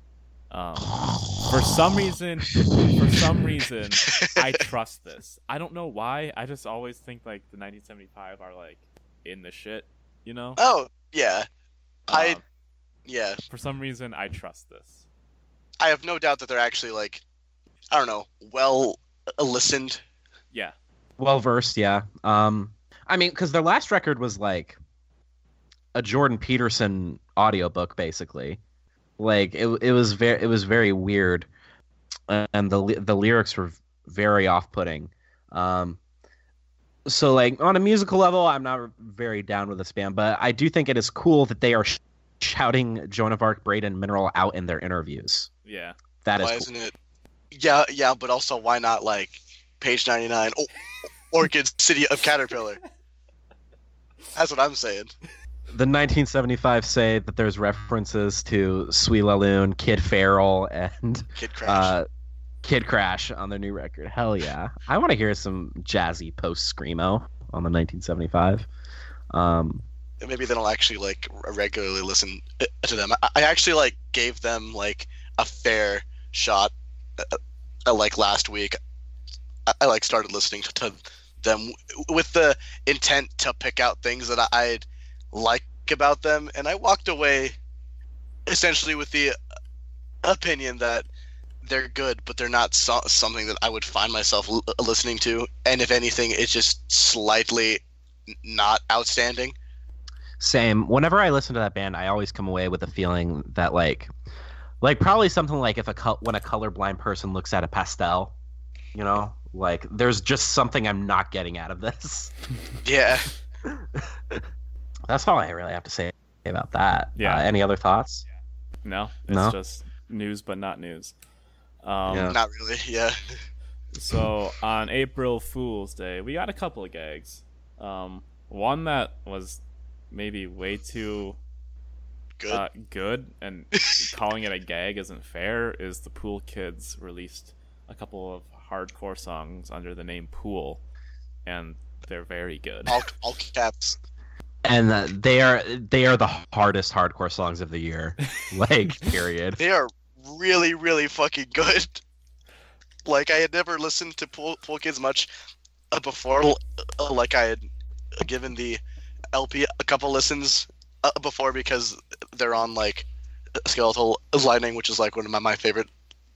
Um, for some reason, for some reason, I trust this. I don't know why. I just always think like the 1975 are like in the shit, you know. Oh yeah, I Um, yeah. for some reason I trust this. I have no doubt that they're actually like I don't know, well uh, listened Yeah, Well versed, yeah. Um, I mean, because their last record was like a Jordan Peterson audiobook, basically. Like it, it was very, it was very weird, and the ly- the lyrics were very off-putting. Um, so like on a musical level, I'm not very down with this band, but I do think it is cool that they are sh- shouting Joan of Arc, Braden, Mineral out in their interviews. Yeah. That is why cool. isn't it? Yeah, yeah, but also why not like page ninety nine, oh, Orchid City of Caterpillar. That's what I'm saying. the 1975 say that there's references to Sweet Laloon, Kid Farrell, and Kid Crash. uh, Kid Crash on their new record. Hell yeah! I want to hear some jazzy post screamo on the 1975. Um, And maybe they don't actually like r- regularly listen uh, to them. I, I actually like gave them like a fair shot, uh, uh, like last week. I, I like started listening to, to them w- with the intent to pick out things that I, I'd like about them, and I walked away essentially with the uh, opinion that they're good, but they're not so- something that I would find myself l- uh, listening to. And if anything, it's just slightly n- not outstanding. same. Whenever I listen to that band, I always come away with a feeling that like, like probably something like if a col- when a colorblind person looks at a pastel, you know, like there's just something I'm not getting out of this. Yeah. That's all I really have to say about that. Yeah. Uh, any other thoughts? No, it's No? just news, but not news. Um, Yeah. Not really. Yeah. So on April Fool's Day, we got a couple of gags. Um, one that was maybe way too Good. uh, good, and calling it a gag isn't fair. Is the Pool Kids released a couple of hardcore songs under the name Pool, and they're very good. all, all caps. and uh, they are they are the hardest hardcore songs of the year like period They are really, really fucking good. Like I had never listened to Pool, pool Kids much uh, before. l- uh, Like I had given the LP a couple listens uh, before because they're on like Skeletal Lightning, which is like one of my, my favorite